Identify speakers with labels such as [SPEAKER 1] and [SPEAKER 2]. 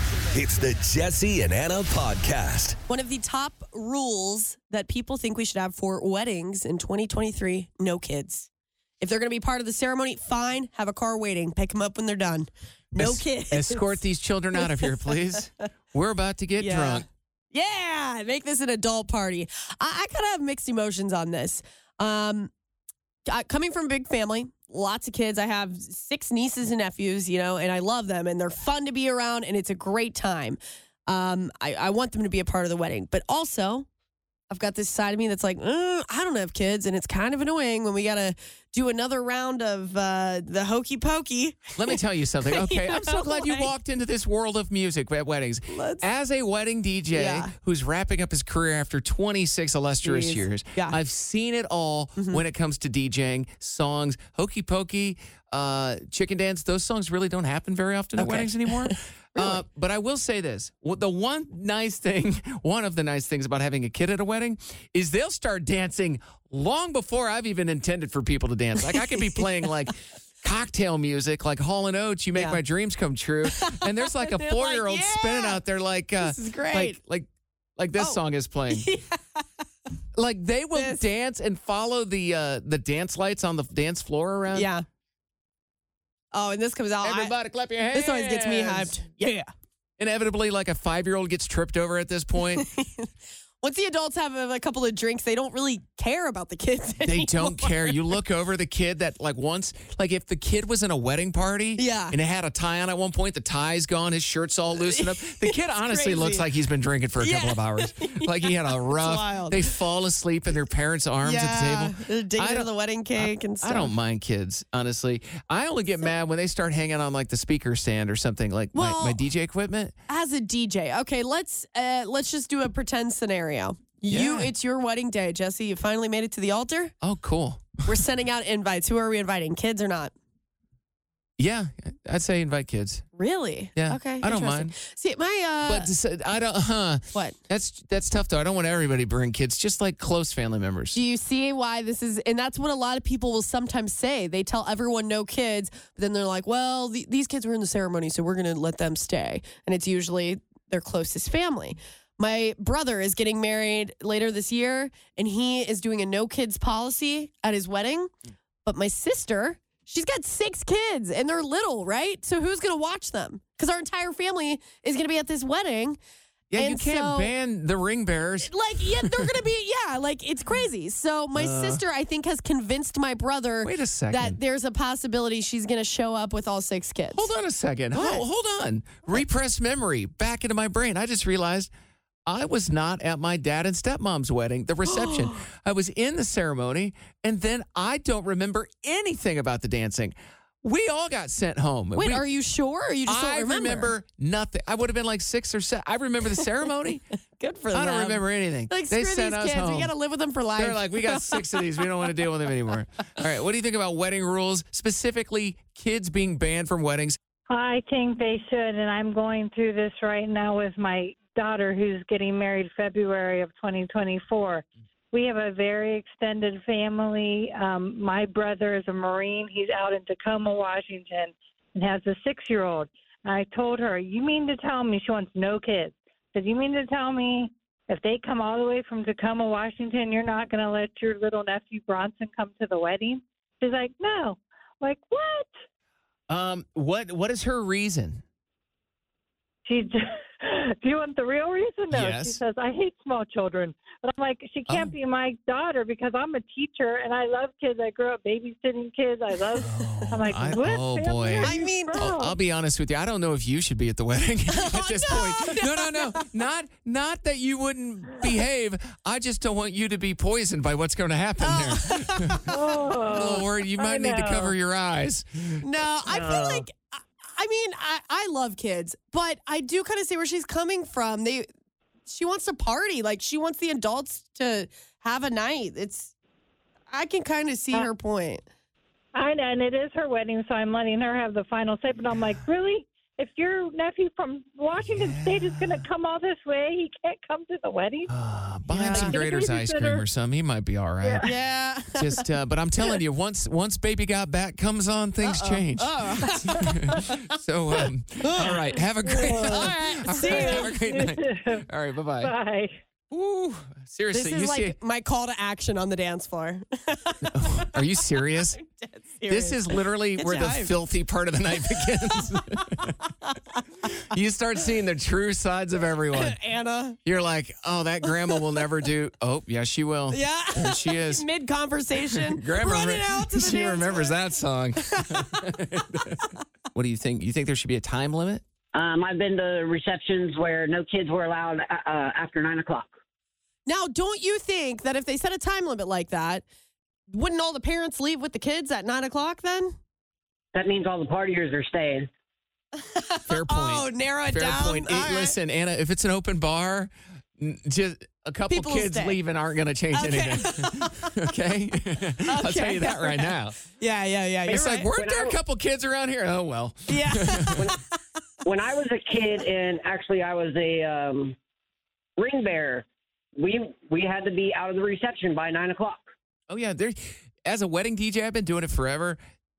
[SPEAKER 1] it's the Jesse and Anna podcast.
[SPEAKER 2] One of the top rules that people think we should have for weddings in 2023 no kids. If they're going to be part of the ceremony, fine, have a car waiting, pick them up when they're done. No
[SPEAKER 3] Es-
[SPEAKER 2] kids.
[SPEAKER 3] Escort these children out of here, please. We're about to get
[SPEAKER 2] Yeah.
[SPEAKER 3] drunk.
[SPEAKER 2] Yeah, make this an adult party. I, I kind of have mixed emotions on this. Um, I, coming from a big family, lots of kids. I have six nieces and nephews, you know, and I love them, and they're fun to be around, and it's a great time. Um, I, I want them to be a part of the wedding, but also, I've got this side of me that's like, "Mm, I don't have kids, and it's kind of annoying when we gotta do another round of uh, the hokey pokey.
[SPEAKER 3] Let me tell you something. Okay,
[SPEAKER 2] You
[SPEAKER 3] I'm so
[SPEAKER 2] know,
[SPEAKER 3] glad you
[SPEAKER 2] like-
[SPEAKER 3] walked into this world of music at weddings.
[SPEAKER 2] Let's-
[SPEAKER 3] As a wedding DJ
[SPEAKER 2] Yeah.
[SPEAKER 3] who's wrapping up his career after 26 illustrious
[SPEAKER 2] Jeez.
[SPEAKER 3] years,
[SPEAKER 2] Yeah.
[SPEAKER 3] I've seen it all
[SPEAKER 2] Mm-hmm.
[SPEAKER 3] when it comes to DJing, songs, hokey pokey, uh, chicken dance. Those songs really don't happen very often at
[SPEAKER 2] Okay.
[SPEAKER 3] weddings anymore. uh, but I will say this: Well, the one nice thing, one of the nice things about having a kid at a wedding is they'll start dancing long before I've even intended for people to dance. Like I could be playing like. Cocktail music like Hall and Oates, you make
[SPEAKER 2] Yeah.
[SPEAKER 3] my dreams come true. And there's like a
[SPEAKER 2] They're like,
[SPEAKER 3] four year old spinning
[SPEAKER 2] "Yeah."
[SPEAKER 3] out there like uh,
[SPEAKER 2] This is great.
[SPEAKER 3] like like like this
[SPEAKER 2] Oh.
[SPEAKER 3] song is playing. Like they will
[SPEAKER 2] This.
[SPEAKER 3] dance and follow the uh the dance lights on the dance floor around.
[SPEAKER 2] Yeah. Oh, and this comes out. I-
[SPEAKER 3] Everybody clap your hands.
[SPEAKER 2] this always gets me hyped. Yeah.
[SPEAKER 3] Inevitably like a 5-year-old gets tripped over at this point.
[SPEAKER 2] Once the adults have a a couple of drinks, they don't really care about the kids.
[SPEAKER 3] they
[SPEAKER 2] anymore.
[SPEAKER 3] don't care. You look over the kid that like once like if the kid was in a wedding party
[SPEAKER 2] Yeah.
[SPEAKER 3] and it had a tie on at one point, the tie's gone, his shirt's all loosened up. The kid honestly
[SPEAKER 2] crazy.
[SPEAKER 3] looks like he's been drinking for a couple of hours. Like he had a rough
[SPEAKER 2] wild.
[SPEAKER 3] they fall asleep in their parents' arms at the table.
[SPEAKER 2] They're digging
[SPEAKER 3] I
[SPEAKER 2] into
[SPEAKER 3] don't-
[SPEAKER 2] the wedding cake and stuff.
[SPEAKER 3] I don't mind kids, honestly. I only get mad when they start hanging on like the speaker stand or something, like
[SPEAKER 2] Well-
[SPEAKER 3] my, my DJ equipment.
[SPEAKER 2] As a DJ, okay, let's uh, let's just do a pretend scenario. You,
[SPEAKER 3] Yeah.
[SPEAKER 2] it's your wedding day, Jesse. You finally made it to the altar.
[SPEAKER 3] Oh, cool.
[SPEAKER 2] We're sending out invites. Who are we inviting? Kids or not?
[SPEAKER 3] Yeah, I'd say invite kids,
[SPEAKER 2] Really?
[SPEAKER 3] Yeah,
[SPEAKER 2] Okay.
[SPEAKER 3] I don't
[SPEAKER 2] interesting.
[SPEAKER 3] mind.
[SPEAKER 2] See, my uh,
[SPEAKER 3] but to say- I don't. Huh,
[SPEAKER 2] what?
[SPEAKER 3] that's that's tough though. I don't want everybody to bring kids, just like close family members.
[SPEAKER 2] Do you see why this is? And that's what a lot of people will sometimes say. They tell everyone no kids, but then they're like, well, th- these kids were in the ceremony, so we're going to let them stay. And it's usually their closest family. My brother is getting married later this year, and he is doing a no kids policy at his wedding. But my sister, she's got six kids, and they're little, right? So who's going to watch them? Because our entire family is going to be at this wedding
[SPEAKER 3] yeah, you
[SPEAKER 2] and
[SPEAKER 3] can't
[SPEAKER 2] so-
[SPEAKER 3] ban the ring bearers.
[SPEAKER 2] like yeah they're gonna be yeah like it's crazy so my sister i think has convinced my brother
[SPEAKER 3] Uh. Wait a second.
[SPEAKER 2] that there's a possibility she's gonna show up with all six kids
[SPEAKER 3] Hold on a second. Ho- hold on. Repressed memory back into my brain. I just realized I was not at my dad and stepmom's wedding, the reception. I was in the ceremony, and then I don't remember anything about the dancing. We all got sent home.
[SPEAKER 2] wait
[SPEAKER 3] We-
[SPEAKER 2] are you sure or you just
[SPEAKER 3] I
[SPEAKER 2] don't remember
[SPEAKER 3] nothing. I would have been like six or seven. I remember the ceremony.
[SPEAKER 2] good for them
[SPEAKER 3] I don't remember anything.
[SPEAKER 2] like
[SPEAKER 3] they
[SPEAKER 2] screw
[SPEAKER 3] sent
[SPEAKER 2] these
[SPEAKER 3] us
[SPEAKER 2] kids
[SPEAKER 3] home.
[SPEAKER 2] we gotta live with them for life
[SPEAKER 3] They're like, we got six of these. We don't want to deal with them anymore. All right. What do you think about wedding rules, specifically kids being banned from weddings?
[SPEAKER 4] I think they should, and I'm going through this right now with my daughter who's getting married February of 2024. We have a very extended family. Um, my brother is a Marine. He's out in Tacoma, Washington, and has a six year old. And I told her, You mean to tell me she wants no kids? I said, You mean to tell me if they come all the way from Tacoma, Washington, you're not going to let your little nephew Bronson come to the wedding? She's like, No. Like, what?
[SPEAKER 3] Um, what what is her reason?
[SPEAKER 4] She, d- do you want the real reason? No, she
[SPEAKER 3] Yes.
[SPEAKER 4] says I hate small children. But I'm like, she can't
[SPEAKER 3] Oh.
[SPEAKER 4] be my daughter because I'm a teacher and I love kids. I grew up babysitting kids. I love. I'm like,
[SPEAKER 3] I-
[SPEAKER 4] what
[SPEAKER 3] oh,
[SPEAKER 4] family
[SPEAKER 3] boy.
[SPEAKER 4] are
[SPEAKER 2] I
[SPEAKER 4] you
[SPEAKER 2] mean-
[SPEAKER 4] from?
[SPEAKER 3] I'll, I'll be honest with you. I don't know if you should be at the wedding at this
[SPEAKER 2] no,
[SPEAKER 3] point. No, no, no. Not not that you wouldn't behave. I just don't want you to be poisoned by what's going to happen there. I'm a
[SPEAKER 4] oh.
[SPEAKER 3] little worried. You
[SPEAKER 4] I
[SPEAKER 3] might need to
[SPEAKER 4] know.
[SPEAKER 3] cover your eyes.
[SPEAKER 2] No, I feel like I- I mean I, I love kids, but I do kind of see where she's coming from. They she wants to party, like she wants the adults to have a night. It's I can kind of see
[SPEAKER 3] Uh.
[SPEAKER 2] her point.
[SPEAKER 4] I know, and it is her wedding, so I'm letting her have the final say. But I'm like, really? if your nephew from Washington State is going to come all this way, he can't come to the wedding.
[SPEAKER 3] Uh, buy
[SPEAKER 2] Yeah.
[SPEAKER 3] him some Grater's ice cream or something. He might be all right.
[SPEAKER 2] Yeah.
[SPEAKER 3] Just, uh, but I'm telling you, once once baby got back comes on, things change. so, um, all right, have a great. All
[SPEAKER 2] right, see you.
[SPEAKER 3] have a great night. All right, bye
[SPEAKER 4] Bye.
[SPEAKER 3] bye.
[SPEAKER 2] This
[SPEAKER 3] Seriously, you
[SPEAKER 2] is like
[SPEAKER 3] see,
[SPEAKER 2] my call to action on the dance floor.
[SPEAKER 3] are you serious? This is literally where the
[SPEAKER 2] time.
[SPEAKER 3] filthy part of the night begins. you start seeing the true sides of everyone.
[SPEAKER 2] Anna.
[SPEAKER 3] You're like, oh, that grandma will never do. Oh, yeah, she will.
[SPEAKER 2] Yeah.
[SPEAKER 3] There she is.
[SPEAKER 2] Mid conversation.
[SPEAKER 3] Grandma,
[SPEAKER 2] running
[SPEAKER 3] re-
[SPEAKER 2] out to the
[SPEAKER 3] she
[SPEAKER 2] dance
[SPEAKER 3] remembers that song. what do you think? You think there should be a time limit?
[SPEAKER 5] Um, I've been to receptions where no kids were allowed uh, uh, after nine o'clock.
[SPEAKER 2] Now, don't you think that if they set a time limit like that, wouldn't all the parents leave with the kids at nine o'clock then?
[SPEAKER 5] That means all the partiers are staying.
[SPEAKER 3] Fair point.
[SPEAKER 2] Oh, narrow it
[SPEAKER 3] Fair
[SPEAKER 2] down.
[SPEAKER 3] point. It-
[SPEAKER 2] All right.
[SPEAKER 3] Listen, Anna, if it's an open bar, n- just a couple
[SPEAKER 2] People
[SPEAKER 3] kids
[SPEAKER 2] stay.
[SPEAKER 3] leaving aren't going to change
[SPEAKER 2] Okay.
[SPEAKER 3] anything. okay? I'll tell
[SPEAKER 2] Okay,
[SPEAKER 3] you that
[SPEAKER 2] all right.
[SPEAKER 3] right now.
[SPEAKER 2] Yeah, yeah, yeah. You're
[SPEAKER 3] it's
[SPEAKER 2] right.
[SPEAKER 3] like, weren't there a
[SPEAKER 5] I-
[SPEAKER 3] couple kids around here? Oh, well.
[SPEAKER 2] yeah.
[SPEAKER 5] When I was a kid, and actually I was a um, ring bearer, we we had to be out of the reception by nine o'clock.
[SPEAKER 3] Oh, yeah. There, as a wedding DJ, I've been doing it forever.